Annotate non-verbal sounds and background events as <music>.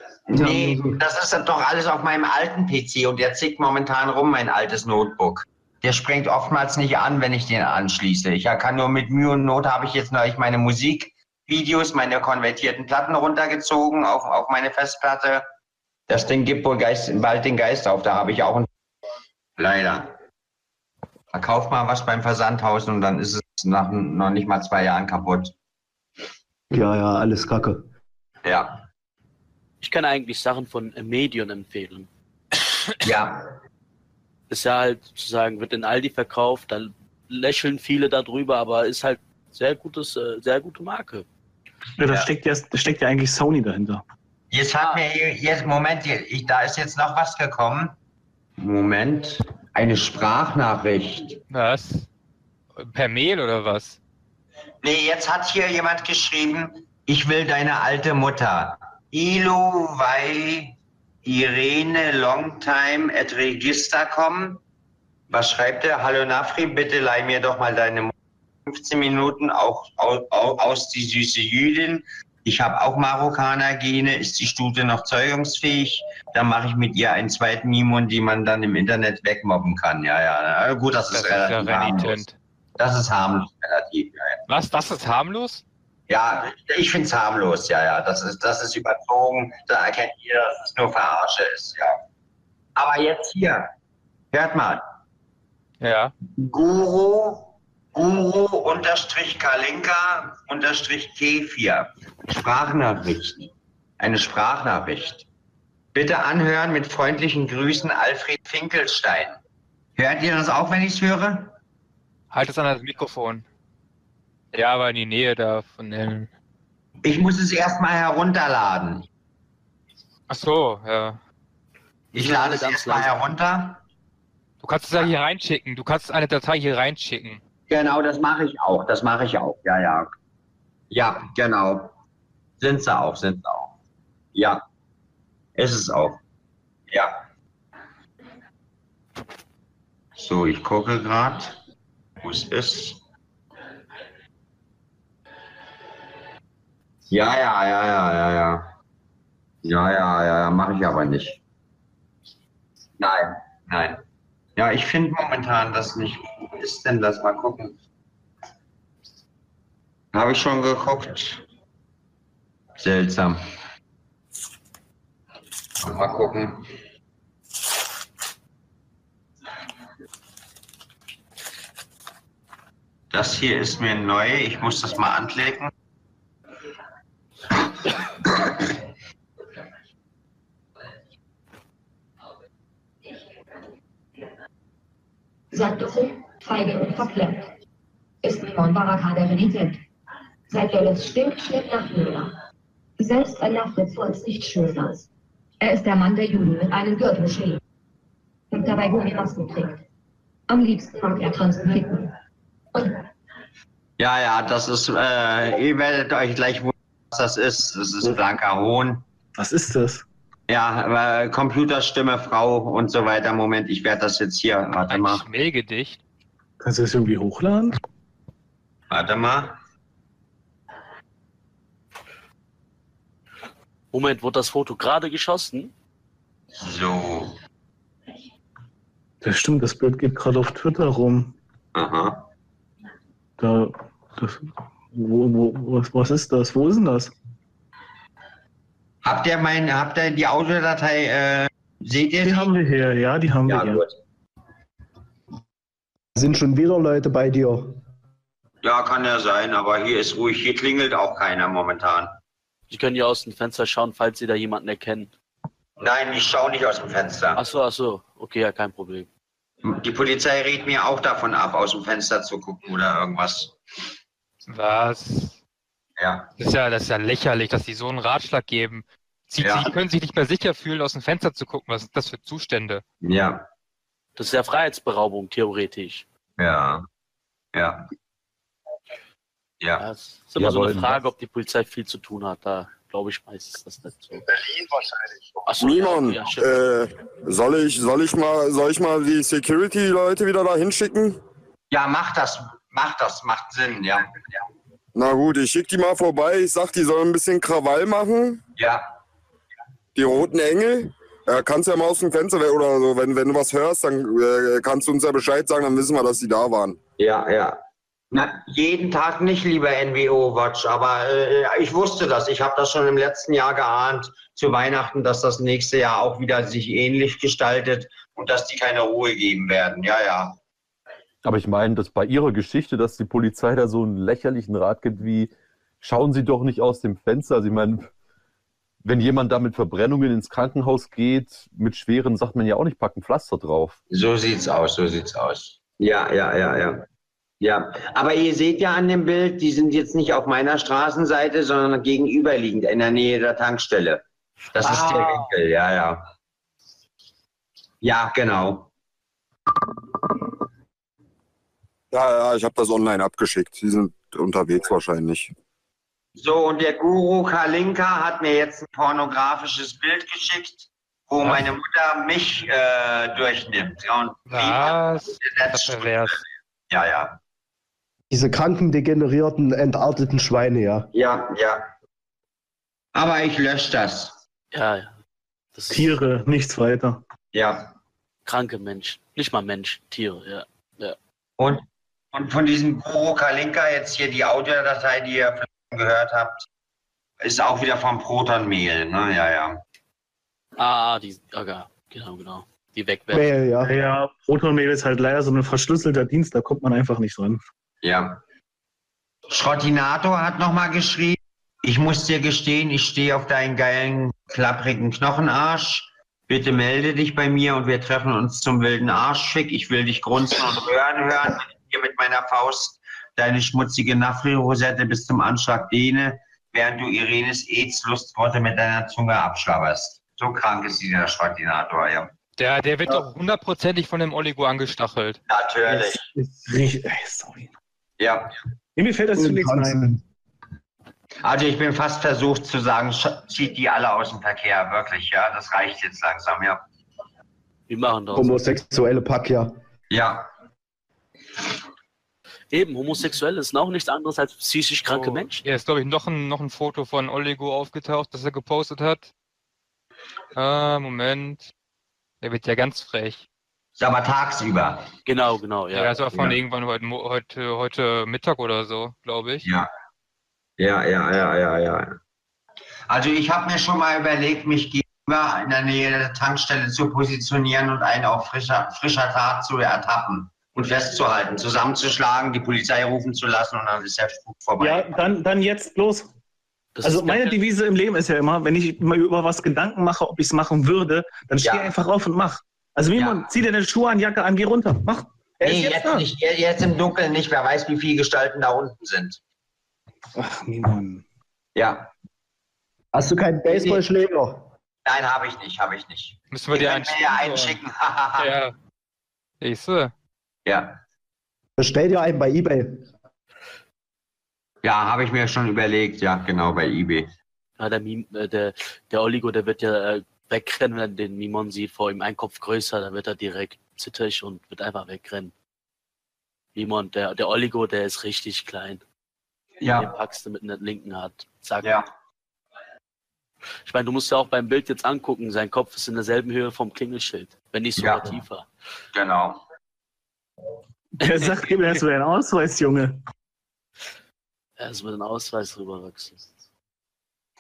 Nee, das ist doch alles auf meinem alten PC und der zickt momentan rum, mein altes Notebook. Der springt oftmals nicht an, wenn ich den anschließe. Ich kann nur mit Mühe und Not habe ich jetzt neulich meine Musikvideos, meine konvertierten Platten runtergezogen auf, auf meine Festplatte. Das Ding gibt wohl Geist, bald den Geist auf. Da habe ich auch einen. Leider. Verkauf mal was beim Versandhaus und dann ist es Ist nach noch nicht mal zwei Jahren kaputt. Mhm. Ja, ja, alles Kacke. Ja. Ich kann eigentlich Sachen von Medion empfehlen. Ja. Ist ja halt sozusagen, wird in Aldi verkauft, da lächeln viele darüber, aber ist halt sehr gutes, äh, sehr gute Marke. Ja, da, Steckt ja, da steckt ja eigentlich Sony dahinter. Jetzt hat mir jetzt, Moment, ich, da ist jetzt noch was gekommen. Moment. Eine Sprachnachricht. Was? Per Mail oder was? Nee, jetzt hat hier jemand geschrieben, ich will deine alte Mutter. Ilo Wei Irene Longtime at Register.com. Was schreibt er? Hallo Nafri, bitte leih mir doch mal deine Mutter. 15 Minuten auch, au- au- aus die süße Jüdin. Ich habe auch Marokkaner-Gene. Ist die Stute noch zeugungsfähig? Dann mache ich mit ihr einen zweiten Mimon, die man dann im Internet wegmobben kann. Ja, ja. na Gut, das, Das ist ist ja relativ harmlos. renitent. Das ist harmlos, relativ. Ja, ja. Was? Das ist harmlos? Ja, ich finde es harmlos, ja, ja. Das ist, das ist überzogen. Da erkennt ihr, dass es nur Verarsche ist, ja. Aber jetzt hier, hört mal. Ja. Guru, Guru unterstrich Kalinka unterstrich Kefir. Sprachnachricht. Eine Sprachnachricht. Bitte anhören mit freundlichen Grüßen Alfred Finkelstein. Hört ihr das auch, wenn ich es höre? Halt es an das Mikrofon. Ja, aber in die Nähe da von dem. Ich muss es erstmal herunterladen. Ach so, ja. Ich lade es Ganz erstmal langsam. herunter. Du kannst es ja hier reinschicken. Du kannst eine Datei hier reinschicken. Genau, das mache ich auch. Das mache ich auch. Ja, ja. Ja, genau. Sind sie auch, sind sie auch. Ja. Ist es auch. Ja. So, ich gucke gerade, wo es ist. Ja, ja, ja, ja, ja, ja. Ja, ja, ja, ja, mache ich aber nicht. Nein, nein. Ja, ich finde momentan das nicht. Wo ist denn das? Mal gucken. Habe ich schon geguckt. Seltsam. Mal gucken. Das hier ist mir neu. Ich muss das mal anklicken. Sagt Dussel, feige und verklemmt. Ist Mimon Baraka Renität. Seit Lolles stinkt schlimm nach Müller. Selbst ein Lafritz uns nicht schön aus. Er ist der Mann der Juden mit einem Gürtelschädel. Und dabei Gummimasken trägt. Am liebsten mag er tanzen Hicken. Und Ja, ja, das ist, äh, ihr werdet euch gleich wundern, was das ist. Das ist blanker Hohn. Was ist das? Ja, aber Computerstimme, Frau und so weiter. Moment, ich werde das jetzt hier. Warte Ein mal. Schmähgedicht. Kannst du das irgendwie hochladen? Warte mal. Moment, wurde das Foto gerade geschossen? So. Das stimmt, das Bild geht gerade auf Twitter rum. Aha. Da, das, wo, wo, was, was ist das? Wo ist denn das? Habt ihr mein, habt ihr die Audiodatei, äh, seht ihr Die die? haben wir hier, ja, die haben ja, wir hier. gut. Sind schon wieder Leute bei dir. Ja, kann ja sein, aber hier ist ruhig, hier klingelt auch keiner momentan. Sie können ja aus dem Fenster schauen, falls Sie da jemanden erkennen. Nein, ich schaue nicht aus dem Fenster. Ach so, ach so. Okay, ja, kein Problem. Die Polizei rät mir auch davon ab, aus dem Fenster zu gucken oder irgendwas. Was? Ja. Das ist ja, das ist ja lächerlich, dass die so einen Ratschlag geben. Sie, Ja. sie können sich nicht mehr sicher fühlen, aus dem Fenster zu gucken. Was sind das für Zustände? Ja. Das ist ja Freiheitsberaubung, theoretisch. Ja. Ja. Ja. Ja, es ist immer Ja, so eine aber Frage, ob die Polizei viel zu tun hat. Da glaube ich meistens das nicht so. Berlin wahrscheinlich. Ach so, Simon, ja, stimmt. äh, soll ich, soll ich mal, soll ich mal die Security-Leute wieder da hinschicken? Ja, macht das, macht das, macht Sinn, ja. Na gut, ich schick die mal vorbei. Ich sag, die sollen ein bisschen Krawall machen. Ja. Die roten Engel. Äh, kannst ja mal aus dem Fenster we- oder so, wenn, wenn du was hörst, dann äh, kannst du uns ja Bescheid sagen, dann wissen wir, dass die da waren. Ja, ja. Na, jeden Tag nicht, lieber NWO-Watch, aber äh, ich wusste das. Ich habe das schon im letzten Jahr geahnt, zu Weihnachten, dass das nächste Jahr auch wieder sich ähnlich gestaltet und dass die keine Ruhe geben werden. Ja, ja. Aber ich meine, dass bei Ihrer Geschichte, dass die Polizei da so einen lächerlichen Rat gibt wie, schauen Sie doch nicht aus dem Fenster. Also ich meine, wenn jemand da mit Verbrennungen ins Krankenhaus geht, mit schweren, sagt man ja auch nicht, packen Pflaster drauf. So sieht's aus, so sieht's aus. Ja, ja, ja, ja. Ja, aber ihr seht ja an dem Bild, die sind jetzt nicht auf meiner Straßenseite, sondern gegenüberliegend in der Nähe der Tankstelle. Das ist der Winkel, ja, ja. Ja, genau. Ja, ja, ich habe das online abgeschickt. Sie sind unterwegs wahrscheinlich. So, und der Guru Kalinka hat mir jetzt ein pornografisches Bild geschickt, wo meine Mutter mich äh, durchnimmt. Ja, und wie- Was? der Das letzte- pervers. ja, ja. Diese kranken, degenerierten, entarteten Schweine, ja. Ja, ja. Aber ich lösche das. Ja, ja. Das ist Tiere, nichts weiter. Ja. kranke Menschen. Nicht mal Menschen, Tiere, ja. Und, und von diesem Guru Kalinka jetzt hier die Audiodatei, die ihr gehört habt, ist auch wieder vom Protonmehl. Ne? Ja, ja. Ah, die, okay, genau, genau. Die wegwerfen. Mail, ja. Ja, Protonmail ist halt leider so ein verschlüsselter Dienst, da kommt man einfach nicht dran. Ja. Schrottinato hat nochmal geschrieben, ich muss dir gestehen, ich stehe auf deinen geilen, klapprigen Knochenarsch. Bitte melde dich bei mir und wir treffen uns zum wilden Arschfick. Ich will dich grunzen und röhren hören, wenn ich dir mit meiner Faust deine schmutzige Nafri-Rosette bis zum Anschlag dehne, während du Irenes AIDS-Lustworte mit deiner Zunge abschlabberst. So krank ist dieser Schrottinator, ja. Der, der wird doch hundertprozentig von dem Oligo angestachelt. Natürlich, Ist richtig- ey, sorry. ja. Nee, Mir fällt das zunächst ein. Also ich bin fast versucht zu sagen, sch- zieht die alle aus dem Verkehr, wirklich, ja, das reicht jetzt langsam, ja. Wir machen das. Homosexuelle Pack, ja. Ja, Eben, Homosexuelle sind auch nichts anderes als psychisch kranke So, Menschen. Hier ist, glaube ich, noch ein, noch ein Foto von Oligo aufgetaucht, das er gepostet hat. Ah, Moment. Der wird ja ganz frech. ist aber tagsüber, Genau, genau, Ja, also- ja. der ist auch von ja. irgendwann heute, Mo- heute, heute Mittag oder so, glaube ich. ja. Ja, ja, ja, ja, ja. Also ich habe mir schon mal überlegt, mich gegenüber in der Nähe der Tankstelle zu positionieren und einen auf frischer, frischer Tat zu ertappen und festzuhalten, zusammenzuschlagen, die Polizei rufen zu lassen und dann ist der Spuk Ja, vorbei. dann, dann jetzt los. Das Also ist- meine Devise im Leben ist ja immer, wenn ich mir über was Gedanken mache, ob ich es machen würde, dann steh Ja. einfach auf und mach. Also Mimon, Ja. zieh dir deine Schuhe an, Jacke an, geh runter, mach. Er nee, ist jetzt jetzt, da. nicht, jetzt im Dunkeln nicht, wer weiß, wie viele Gestalten da unten sind. Ach, Mimon. Ja, Hast du keinen Baseballschläger? Nein, habe ich nicht, habe ich nicht. Müssen wir dir einen mir ja einen schicken. ja. Ja. Ich so. <laughs> ja. Bestell dir einen bei Ebay. Ja, habe ich mir schon überlegt, ja, genau, bei eBay. Ja, der, Mim, äh, der, der Oligo, der wird ja äh, wegrennen, wenn er den Mimon sieht, vor ihm ein Kopf größer, dann wird er direkt zitterig und wird einfach wegrennen. Mimon, der, der Oligo, der ist richtig klein. Den Ja, packst du mit einer linken Hand. Zack. ja, Ich meine, du musst ja auch beim Bild jetzt angucken, sein Kopf ist in derselben Höhe vom Klingelschild, wenn nicht sogar Ja. tiefer. genau. Er sagt, gib mir erstmal deinen Ausweis, Junge. Er ist mit dem Ausweis rüberwachsen.